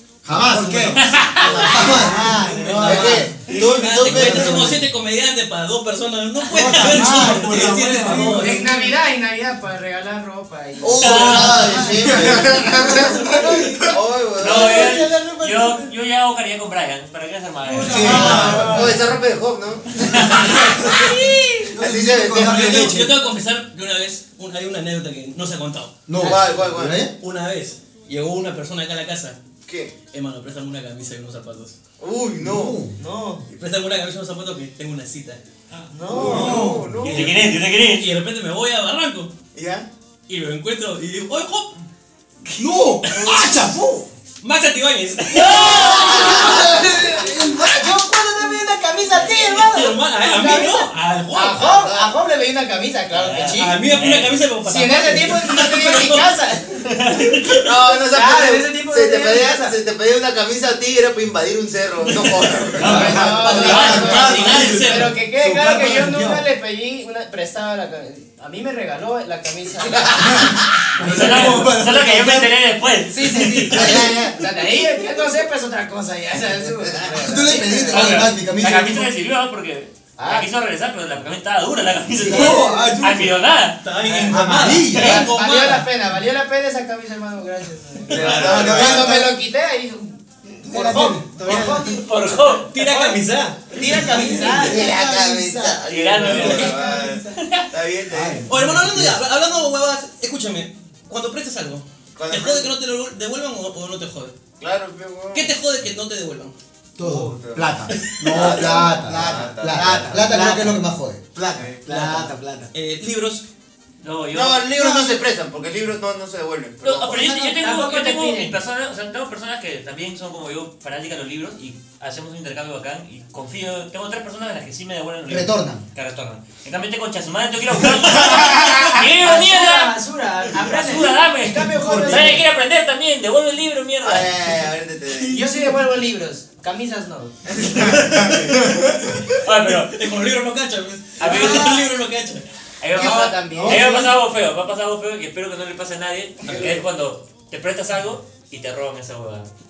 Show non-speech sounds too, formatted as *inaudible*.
Jamás. ¿Por qué? *laughs* Jamás. *laughs* Es que tú te cuentas como siete comediantes para dos personas. No puede haber amor. En Navidad, en Navidad, para regalar ropa. Y... Oh, ay, *laughs* No, yo, yo, yo ya hago caridad con Brian. ¿Para qué hacer más? Sí. Oh, esa ropa de Hop, ¿no? *laughs* Así se darle Yo tengo, que confesar que una vez, un- hay una anécdota que no se ha contado. No. ¿Cuál, cuál, cuál? ¿Eh? Una vez llegó una persona acá a la casa. ¿Qué? Hermano, préstame una camisa y unos zapatos. Uy, no. No. Préstame una camisa y unos zapatos que tengo una cita. No, no. ¿Y de quién es? ¿Y de quién es? Y de repente me voy a Barranco. ¿Ya? Y lo encuentro y digo, ¡Oye, Hop! ¡No! ¡Ah, chapó! ¡Macha Tibáñez! Yo te una camisa a ti, hermano. Hermano, a a mí no, al A Hop. Job, a Job le veí una camisa, claro que sí. A mí me pone una camisa como Si en ese tiempo no tenía en mi *laughs* casa. No, no se Claro, puede. en ese tipo se, te pedía, se te pedía una camisa a ti era para invadir un cerro. No. Para cerro. Pero que quede claro que yo nunca le pedí una prestada la camisa. A mí me regaló la camisa. *laughs* Solo, solo que yo me enteré después. Sí, sí, sí. *laughs* Ya, ya, ya. O sea, de ahí que no sepa es otra cosa ya. o sea, es un- Tú le pediste, Ah, ah, mi La camisa. camisa me sirvió porque Ah. la quiso regresar, pero la camisa estaba dura, la camisa No, estaba ah, yo- almidonada. Está bien engomada. Amarilla. Bien Valió la pena, valió la pena esa camisa, hermano, gracias. La Cuando me lo quité, ahí. Por la favor, por favor. Por joven. Tira camisa. Tira camisa. La cabeza. Está bien, está bien. Oye, hermano, hablando ya, hablando huevadas, escúchame. Cuando prestas algo, Cuando ¿te jode que no te lo devuelvan o, o no te jode? Claro, pero. ¿Qué te jode que no te devuelvan? Todo. Puta. Plata. *laughs* No, plata. Plata, Plata. plata, Plata creo que es lo que más jode. Plata, plata, plata. Eh, libros. No, yo. No, los libros no se prestan porque libros no, no se devuelven. No, Pero, pero yo, yo tengo, yo te tengo mis personas, o sea, tengo personas que también son como yo, fanáticas de los libros y hacemos un intercambio bacán y confío, tengo tres personas de las que sí me devuelven los libros. Retornan. Que retornan. En cambio, este concha su madre, tengo que ir a buscar. *laughs* ¡Libro, mierda! Basura. Basura, dame. En cambio, Jorge, ¿Sabes quiere aprender también? Devuelve el libro, mierda. Ay, ay, ay, a ver, te, te- Yo sí devuelvo libros, camisas no. Oye, *laughs* pero Es con los libros no cachan, pues. A mí- Con los *laughs* libros no cachan. A mí me ¿Qué pasa- pasa también? a mí me ha pasado algo feo, me ha pasado algo feo y espero que no le pase a nadie, que es cuando te prestas algo y te roban esa huevada.